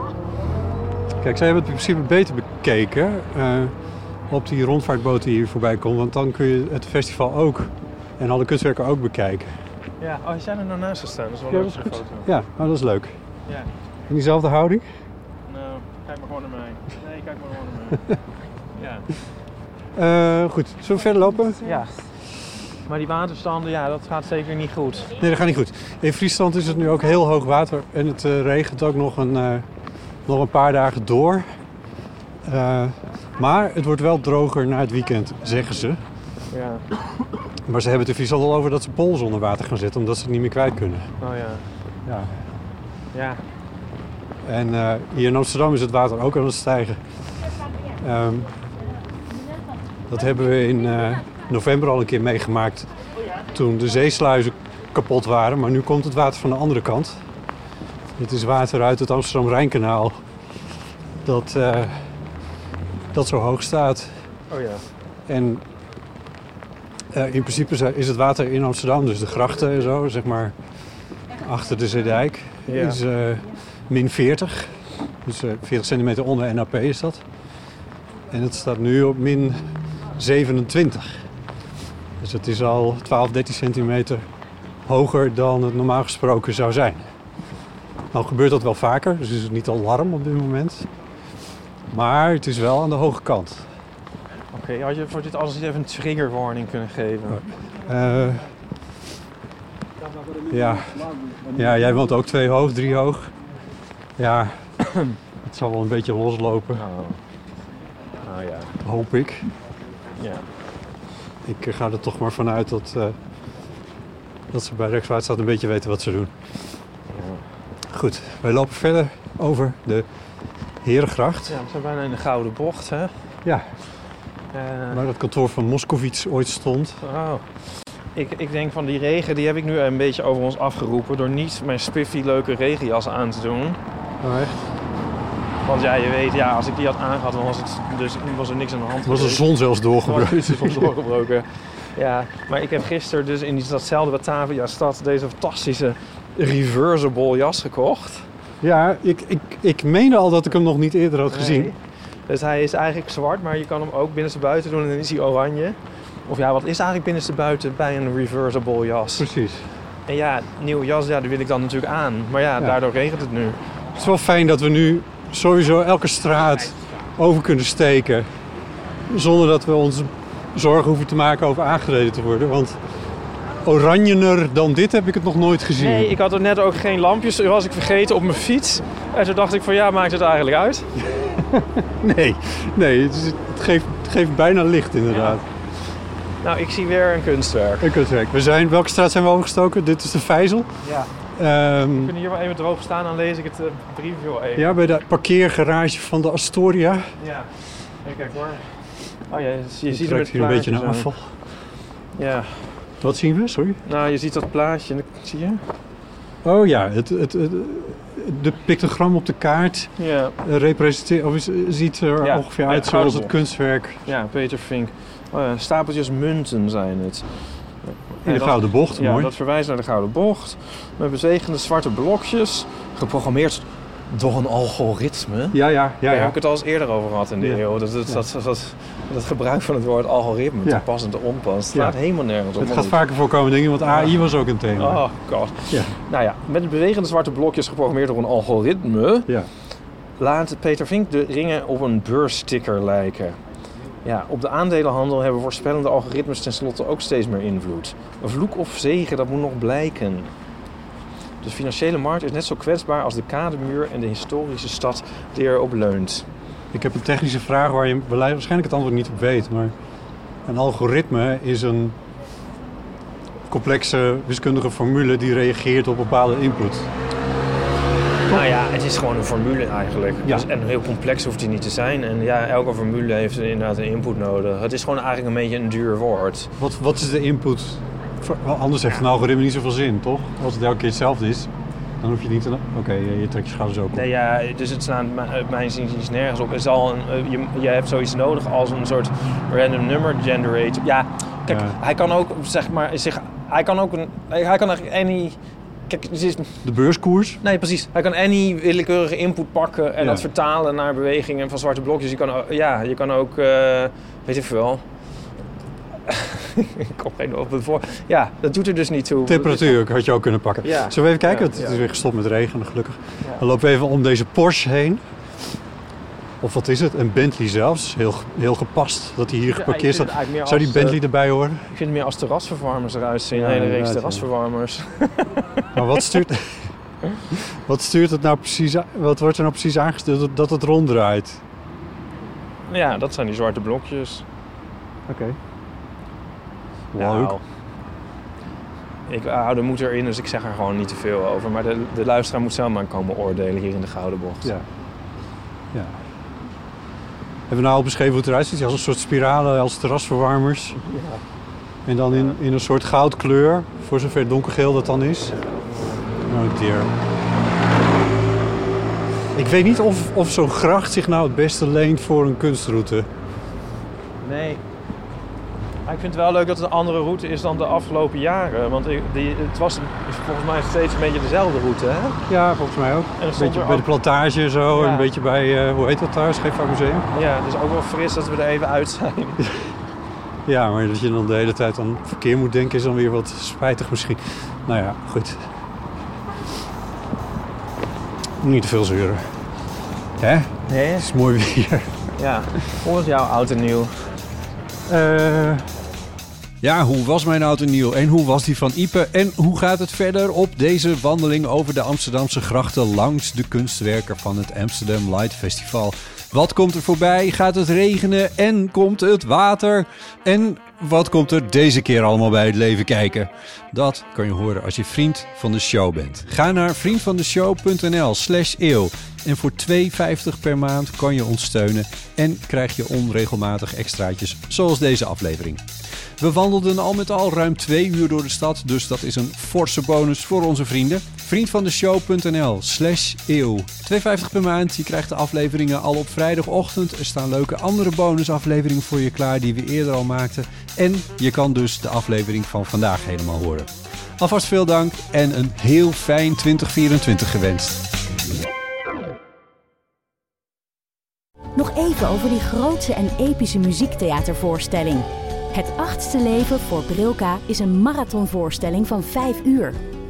Kijk, zij hebben het in principe beter bekeken eh, op die rondvaartboot die hier voorbij komt. Want dan kun je het festival ook en alle kunstwerken ook bekijken. Ja, oh, jij zijn er nou naast gestaan. Dat is wel Ja, een dat is leuke goed. foto. Ja, nou, dat is leuk. Ja. In diezelfde houding? Nou, kijk maar gewoon naar mij. Nee, kijk maar gewoon naar mij. ja. Eh, goed, zullen we verder lopen? ja. Maar die waterstanden, ja, dat gaat zeker niet goed. Nee, dat gaat niet goed. In Friesland is het nu ook heel hoog water en het eh, regent ook nog een, eh, nog een paar dagen door. Eh, maar het wordt wel droger na het weekend, zeggen ze. Ja. Maar ze hebben het in Friesland al over dat ze pols onder water gaan zetten, omdat ze het niet meer kwijt kunnen. Oh ja. Ja. Ja. En eh, hier in Amsterdam is het water ook aan het stijgen. Ehm, dat hebben we in eh, november al een keer meegemaakt toen de zeesluizen kapot waren. Maar nu komt het water van de andere kant. Dit is water uit het Amsterdam-Rijnkanaal dat, eh, dat zo hoog staat. Oh ja. En eh, in principe zijn- is het water in Amsterdam, dus de grachten en zo, zeg maar, achter de Zeedijk, Ja. is eh, min 40. Dus eh, 40 centimeter onder NAP is dat. En het staat nu op min 27. Dus het is al 12, 13 centimeter hoger dan het normaal gesproken zou zijn. Nou gebeurt dat wel vaker, dus is het niet al warm op dit moment. Maar het is wel aan de hoge kant. Oké, had je voor dit alles niet even een trigger warning kunnen geven? Eh, ja. ja, jij woont ook twee hoog, drie hoog. Ja, Het zal wel een beetje loslopen, Nou, nou ja, hoop ik. ja. Ik eh, ga er toch maar vanuit dat, eh, dat ze bij Rijkswaterstaat een beetje weten wat ze doen. Goed, wij lopen verder over de Herengracht. ja we zijn bijna in de gouden bocht, hè? Ja, Eh, waar het kantoor van Moskovits ooit stond. oh. ik, ik denk van die regen, die heb ik nu een beetje over ons afgeroepen... door niet mijn spiffy leuke regenjas aan te doen. Nou, echt? Want ja, je weet, ja, als ik die had aangehad, dan was, het, dus, was er niks aan de hand. Er was de geweest. zon zelfs Gewoon doorgebroken. iets van doorgebroken. Ja, maar ik heb gisteren dus in die- datzelfde Batavia-stad deze fantastische reversible jas gekocht. Ja, ik, ik, ik meende al dat ik hem nog niet eerder had gezien. Nee. Dus hij is eigenlijk zwart, maar je kan hem ook binnenstebuiten doen en dan is hij oranje. Of ja, wat is eigenlijk binnenstebuiten bij een reversible jas? Precies. En ja, nieuwe jas, ja, die wil ik dan natuurlijk aan. Maar ja, Ja. daardoor regent het nu. Het is wel fijn dat we nu sowieso elke straat over kunnen steken. Zonder dat we ons zorgen hoeven te maken over aangereden te worden. Want oranjener dan dit heb ik het nog nooit gezien. Nee, ik had er net ook geen lampjes. Die was ik vergeten op mijn fiets. En toen dacht ik van ja, maakt het eigenlijk uit? nee, nee, het, is- het geeft, het geeft bijna licht inderdaad. Nou, ik zie weer een kunstwerk. Ik het werk. We zijn, welke straat zijn we overgestoken? Dit is de Vijzel. Ja. Ehm, We kunnen hier wel even droog staan, dan lees ik het eh, briefje wel even. ja, bij de parkeergarage van de Astoria. Ja. Even kijken hoor. Oh ja, je, je Het ziet hem ruikt met hier een beetje naar plaatjes afval. aan. Ja. Wat zien we? Sorry. Nou, je ziet dat plaatje. dat- Zie je? Oh ja, het, het, het, de pictogram op de kaart Ja. eh, representeert, of is- ziet er Ja, ongeveer bij uit het zoals het Gouden kunstwerk Ja, Peter Fink. Oh ja, stapeltjes munten zijn het. in Ja, de dat- Gouden Bocht. Ja, mooi. dat verwijst naar de gouden bocht. Met bezegende zwarte blokjes. Geprogrammeerd door een algoritme. ja, ja, ja. Daar heb ja. ik het al eens eerder over gehad in de Ja. eeuw. Dat, dat, dat, dat, dat, dat gebruik van het woord algoritme, Ja. toepassend en onpas, Ja. staat helemaal nergens op. Het maar gaat goed. vaker voorkomen dingen, want AI was ook een thema. Oh god. Ja. Nou ja, met bewegende zwarte blokjes geprogrammeerd door een algoritme... Ja. laat Peter Vink de ringen op een beurssticker lijken. Ja, op de aandelenhandel hebben voorspellende algoritmes tenslotte ook steeds meer invloed. Een vloek of zegen, dat moet nog blijken. De financiële markt is net zo kwetsbaar als de kademuur en de historische stad die erop leunt. Ik heb een technische vraag waar je belei- waarschijnlijk het antwoord niet op weet, maar een algoritme is een complexe wiskundige formule die reageert op bepaalde input. Nou ja, het is gewoon een formule eigenlijk. Ja. Dus, en heel complex hoeft die niet te zijn. En ja, elke formule heeft inderdaad een input nodig. Het is gewoon eigenlijk een beetje een duur woord. Wat, wat is de input? Voor- wel, Anders heeft een algoritme niet zoveel zin, toch? Als het elke keer hetzelfde is, dan hoef je niet te... Oké, je, je trekt je schouders ook op. Nee, ja, dus het slaat m- uit mijn zin nergens op. Er zal een, eh, je, je hebt zoiets nodig als een soort random number generator. Ja, kijk, Ja. hij kan ook zeg maar zich. Hij kan ook een. Hij hij kan eigenlijk any. Kijk, het is, De beurskoers? nee, precies. Hij kan any willekeurige input pakken en Ja. dat vertalen naar bewegingen van zwarte blokjes. Je kan, o- ja, je kan ook, eh, weet ik veel. Ik kom geen op het voor. Ja, dat doet er dus niet toe. Temperatuur had je ook kunnen pakken. Ja. Zullen we even kijken? Ja, het is ja. weer gestopt met regen, gelukkig. Dan lopen we even om deze Porsche heen. Of wat is het? Een Bentley zelfs. Heel, heel gepast dat hij hier Ja, ik geparkeerd vind staat. het eigenlijk meer Zou die als, eh, Bentley erbij horen? Ik vind het meer als terrasverwarmers eruit zien. Ja, een hele inderdaad, reeks ja. terrasverwarmers. Maar wat stuurt, wat stuurt het nou precies aan- Wat wordt er nou precies aangestuurd dat- dat het ronddraait? Ja, dat zijn die zwarte blokjes. Oké. Nou, Leuk. Ik hou de moeder in, dus ik zeg er gewoon niet te veel over. Maar de, de luisteraar moet zelf maar komen oordelen hier in de Gouden Bocht. Ja. ja. Hebben we nou al beschreven hoe het eruit ziet? Als een soort spiralen, als terrasverwarmers. En dan in, in een soort goudkleur, voor zover donkergeel dat dan is. Oh dear. Ik weet niet of, of zo'n gracht zich nou het beste leent voor een kunstroute. Nee. Maar ik vind het wel leuk dat het een andere route is dan de afgelopen jaren. Want ik- die, het was volgens mij steeds een beetje dezelfde route, hè? Ja, volgens mij ook. er Een stond beetje er bij de ook- plantage zo, Ja. en een beetje bij, eh, hoe heet dat daar, Scheepvaartmuseum? Ja, dus ook wel fris dat we er even uit zijn. Ja, maar dat je dan de hele tijd aan verkeer moet denken is dan weer wat spijtig misschien. Nou ja, goed. Niet te veel zeuren. Hè? Het Nee? is mooi weer. Ja. Volgens jou oud en nieuw. Eh, Ja, hoe was mijn auto nieuw en hoe was die van Ipe? En hoe gaat het verder op deze wandeling over de Amsterdamse grachten langs de kunstwerken van het Amsterdam Light Festival? Wat komt er voorbij? Gaat het regenen? En komt het water? En wat komt er deze keer allemaal bij het leven kijken? Dat kan je horen als je vriend van de show bent. Ga naar vriendvandeshow.nl slash eeuw. En voor 2,50 per maand kan je ons steunen en krijg je onregelmatig extraatjes zoals deze aflevering. We wandelden al met al ruim twee uur door de stad, dus dat is een forse bonus voor onze vrienden. Vriendvandeshow.nl slash eeuw. 2,50 per maand, je krijgt de afleveringen al op vrijdagochtend. Er staan leuke andere bonusafleveringen voor je klaar die we eerder al maakten. En je kan dus de aflevering van vandaag helemaal horen. Alvast veel dank en een heel fijn 2024 gewenst. Nog even over die grootse en epische muziektheatervoorstelling. Het achtste leven voor Brilka is een marathonvoorstelling van 5 uur.